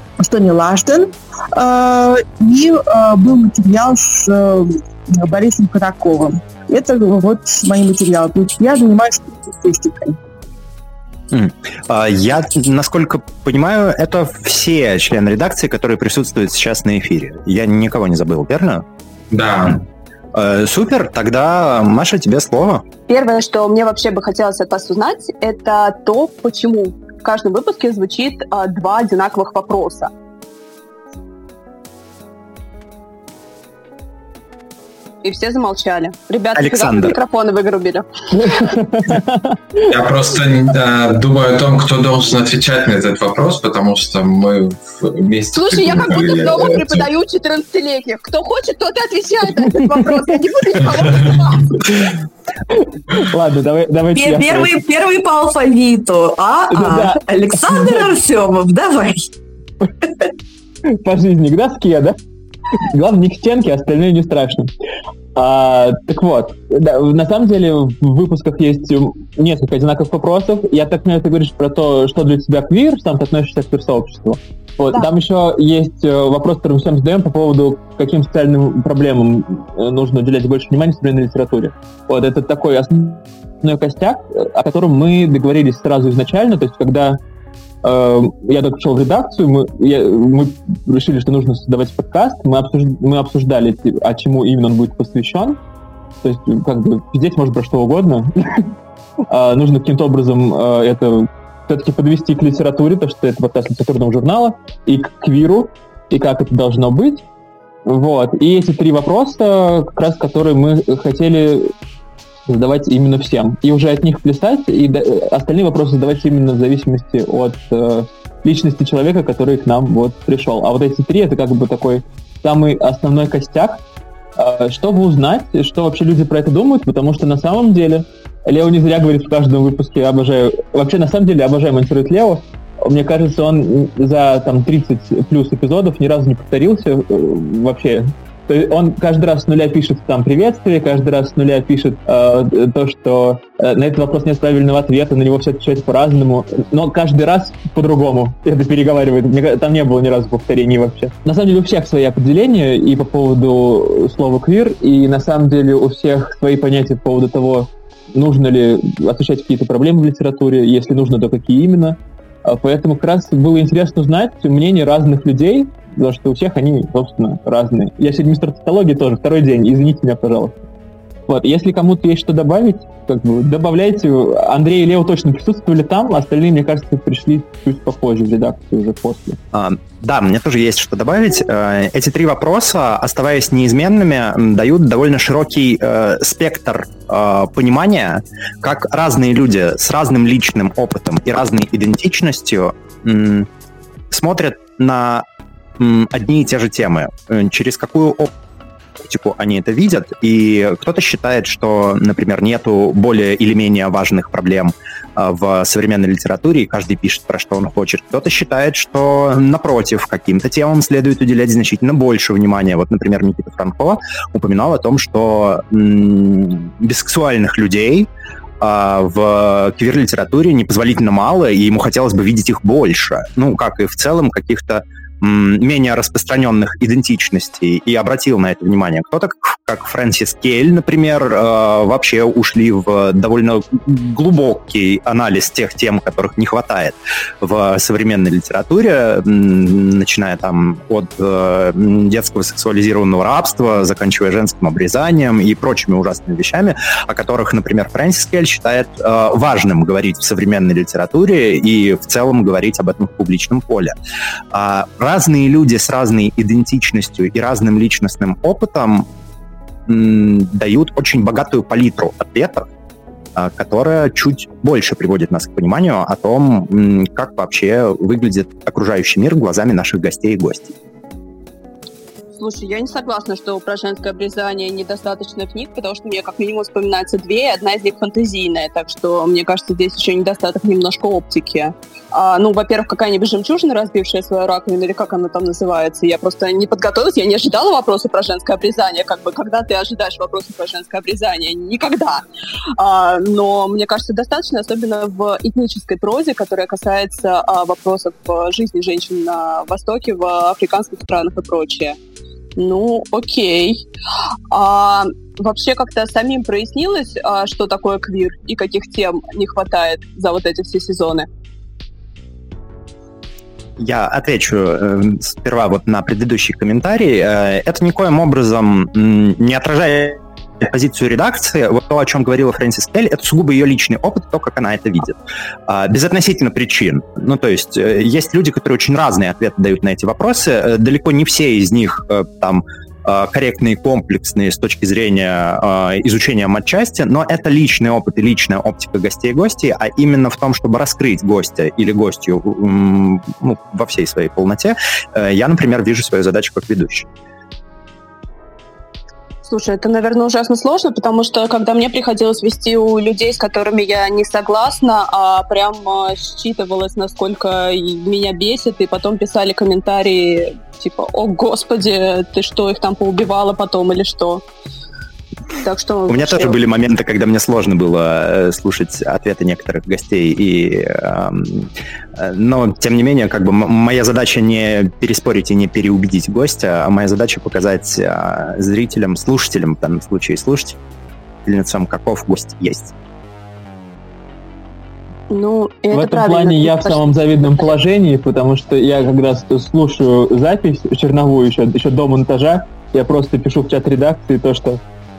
Стони Лаштен. Э, и э, был материал с э, Борисом Катаковым. Это вот мои материалы. То есть я занимаюсь статистикой. А, я, насколько понимаю, это все члены редакции, которые присутствуют сейчас на эфире. Я никого не забыл, верно? Да. Э, супер, тогда, Маша, тебе слово. Первое, что мне вообще бы хотелось от вас узнать, это то, почему в каждом выпуске звучит э, два одинаковых вопроса. И все замолчали. Ребята, Александр. микрофоны выгрубили. Я просто думаю о том, кто должен отвечать на этот вопрос, потому что мы вместе... Слушай, я как будто дома преподаю 14-летних. Кто хочет, тот и отвечает на этот вопрос. Я не буду Ладно, давай, давайте первый, первый по алфавиту. А, а. Александр Артемов, давай. По жизни к доске, да? Главное, не к стенке, остальное не страшно. А, так вот, да, на самом деле в выпусках есть несколько одинаковых вопросов. Я так понимаю, ты говоришь про то, что для тебя квир, сам ты относишься к квир-сообществу. Вот, да. Там еще есть э, вопрос, который мы всем задаем по поводу, каким социальным проблемам э, нужно уделять больше внимания в современной литературе. Вот, это такой основной костяк, о котором мы договорились сразу изначально, то есть когда я только пришел в редакцию, мы, я, мы решили, что нужно создавать подкаст, мы, обсуж, мы обсуждали, а чему именно он будет посвящен. То есть, как бы, здесь может про что угодно. А, нужно каким-то образом э, это все-таки подвести к литературе, то, что это подкаст литературного журнала, и к квиру, и как это должно быть. Вот. И эти три вопроса, как раз которые мы хотели задавать именно всем. И уже от них плясать, и остальные вопросы задавать именно в зависимости от э, личности человека, который к нам вот пришел. А вот эти три это как бы такой самый основной костяк, э, чтобы узнать, что вообще люди про это думают, потому что на самом деле Лео не зря говорит в каждом выпуске обожаю. Вообще, на самом деле, обожаю монтировать Лео. Мне кажется, он за там 30 плюс эпизодов ни разу не повторился э, вообще то он каждый раз с нуля пишет там приветствие, каждый раз с нуля пишет э, то, что э, на этот вопрос нет правильного ответа, на него все отвечает по-разному, но каждый раз по-другому это переговаривает. Мне, там не было ни разу повторений вообще. На самом деле у всех свои определения и по поводу слова квир, и на самом деле у всех свои понятия по поводу того, нужно ли освещать какие-то проблемы в литературе, если нужно, то какие именно. А поэтому как раз было интересно узнать мнение разных людей, потому что у всех они, собственно, разные. Я сегодня мистер цитологии тоже, второй день, извините меня, пожалуйста. Вот, если кому-то есть что добавить, как бы добавляйте. Андрей и Лео точно присутствовали там, остальные, мне кажется, пришли чуть попозже в редакцию уже после. А, да, мне тоже есть что добавить. Э, эти три вопроса, оставаясь неизменными, дают довольно широкий э, спектр э, понимания, как разные люди с разным личным опытом и разной идентичностью м, смотрят на одни и те же темы. Э, через какую оптику они это видят, и кто-то считает, что, например, нету более или менее важных проблем а, в современной литературе, и каждый пишет про что он хочет. Кто-то считает, что, напротив, каким-то темам следует уделять значительно больше внимания. Вот, например, Никита Франко упоминал о том, что м- бисексуальных людей а, в квир-литературе непозволительно мало, и ему хотелось бы видеть их больше. Ну, как и в целом каких-то менее распространенных идентичностей и обратил на это внимание. Кто-то, как Фрэнсис Кель, например, э, вообще ушли в довольно глубокий анализ тех тем, которых не хватает в современной литературе, начиная там от э, детского сексуализированного рабства, заканчивая женским обрезанием и прочими ужасными вещами, о которых, например, Фрэнсис Кель считает э, важным говорить в современной литературе и в целом говорить об этом в публичном поле. А разные люди с разной идентичностью и разным личностным опытом дают очень богатую палитру ответов, а, которая чуть больше приводит нас к пониманию о том, как вообще выглядит окружающий мир глазами наших гостей и гостей. Слушай, я не согласна, что про женское обрезание недостаточно книг, потому что мне как минимум вспоминается две, и одна из них фантазийная, так что мне кажется, здесь еще недостаток немножко оптики. А, ну, во-первых, какая-нибудь жемчужина, разбившая свою раковину, или как она там называется. Я просто не подготовилась, я не ожидала вопроса про женское обрезание. Как бы, когда ты ожидаешь вопроса про женское обрезание? Никогда. А, но мне кажется, достаточно, особенно в этнической прозе, которая касается а, вопросов жизни женщин на Востоке, в африканских странах и прочее. Ну, окей. А вообще как-то самим прояснилось, а, что такое квир и каких тем не хватает за вот эти все сезоны? Я отвечу э, сперва вот на предыдущий комментарий. Э, это никоим образом не отражает позицию редакции, вот то, о чем говорила Фрэнсис Келл, это сугубо ее личный опыт, то, как она это видит. А, безотносительно причин. Ну, то есть, э, есть люди, которые очень разные ответы дают на эти вопросы. Э, далеко не все из них э, там корректные, комплексные с точки зрения изучения матчасти, но это личный опыт и личная оптика гостей и гостей, а именно в том, чтобы раскрыть гостя или гостью ну, во всей своей полноте, я, например, вижу свою задачу как ведущий. Слушай, это, наверное, ужасно сложно, потому что когда мне приходилось вести у людей, с которыми я не согласна, а прям считывалось, насколько меня бесит, и потом писали комментарии типа «О, господи, ты что, их там поубивала потом или что?» Так что... У меня тоже были моменты, когда мне сложно было э, слушать ответы некоторых гостей, и, э, но, тем не менее, как бы моя задача не переспорить и не переубедить гостя, а моя задача показать э, зрителям, слушателям, в данном случае слушательницам, каков гость есть. Ну, это в этом правильно. плане я в самом завидном положении, потому что я когда слушаю запись черновую еще, еще до монтажа, я просто пишу в чат редакции то, что